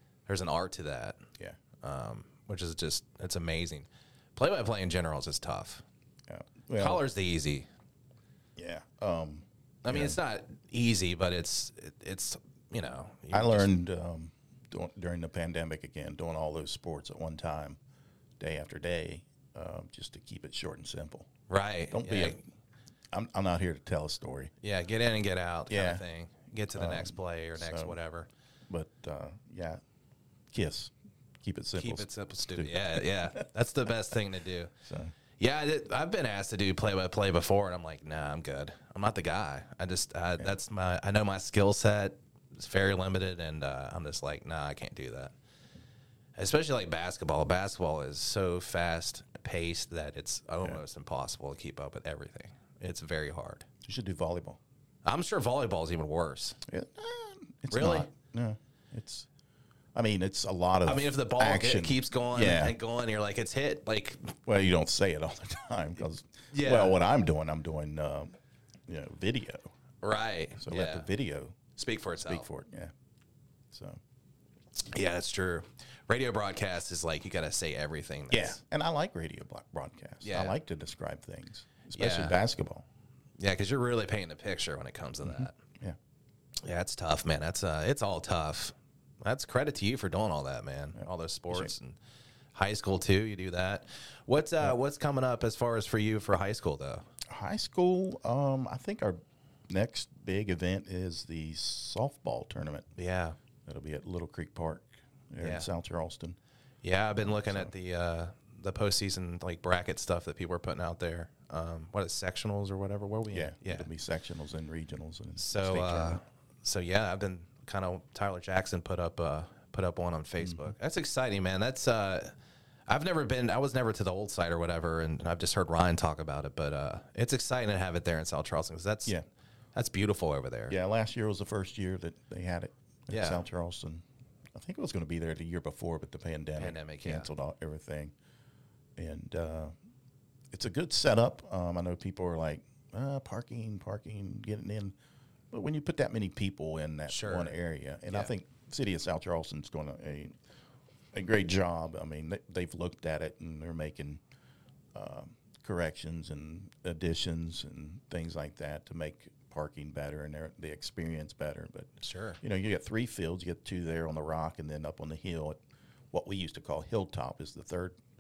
There's an art to that, yeah, um, which is just it's amazing. Play-by-play in general is just tough. yeah. Well, Color's the easy. yeah. Um, I mean, it's not easy, but it's it, it's you know. you I just- learned um, doing, during the pandemic again, doing all those sports at one time, day after day, um, just to keep it short and simple. right. Don't be. yeah, A, I'm I'm not here to tell a story, Yeah, get in and get out kind Yeah. Um, of thing. Get to the next play or next so whatever. but uh, yeah, kiss, keep it simple. Keep it simple, stupid. Yeah, yeah. That's the best thing to do. So, Yeah, I did- I've been asked to do play by play before, and I'm like, nah, I'm good. I'm not the guy. I just, I, that's my, I know my skill set is very limited, and uh, I'm just like, nah, I can't do that. Especially like basketball. Basketball is so fast paced that it's almost impossible to keep up with everything. It's very hard. you should do volleyball. I'm sure volleyball is even worse. It, it's Really? Not, no, it's. I mean, it's a lot of. I mean, if the ball ge- action. keeps going Yeah. and going, you're like, it's hit. Like, Well, you don't say it all the time because, Yeah. well, what I'm doing, I'm doing, um, you know, video. right. So yeah. Oh. let the video Speak for itself. speak for it. Yeah. So Yeah, that's true. Radio broadcast is like you got to say everything. yeah, That's, and I like radio bro- broadcasts. Yeah. I like to describe things, especially Yeah. basketball. yeah, because you're really painting a picture when it comes Mm-hmm. to that. Yeah. Yeah, it's tough, man. That's uh, it's all tough. That's credit to you for doing all that, man. All those sports and high school too. You do that. What's uh, what's coming up as far as for you for high school though? High school. Um, I think our next big event is the softball tournament. Yeah, That'll be at Little Creek Park there Yeah. in South Charleston. yeah. I've been looking at the uh, the postseason like bracket stuff that people are putting out there. Um, what is sectionals or whatever? Where are we? Yeah. at? yeah. It'll be sectionals and regionals and So, state uh, tournament. so yeah, I've been kind of Tyler Jackson put up uh, put up one on Mm-hmm. Facebook. That's exciting, man. That's uh, I've never been. I was never to the old site or whatever, and I've just heard Ryan talk about it. But uh, it's exciting to have it there in South Charleston 'cause that's Yeah. that's beautiful over there. Yeah, last year was the first year that they had it in Yeah. South Charleston. I think it was going to be there the year before, but the pandemic, Pandemic, yeah. canceled all, everything. And uh, it's a good setup. Um, I know people are like, uh, parking, parking, getting in. But when you put that many people in that Sure. one area, and I Yeah. think city of South Charleston's going to a great job. I mean, they, they've looked at it and they're making um corrections and additions and things like that to make parking better and their, the experience better. But Sure. you know, you got three fields. You got two there on the rock, and then up on the hill. At what we used to call Hilltop is the third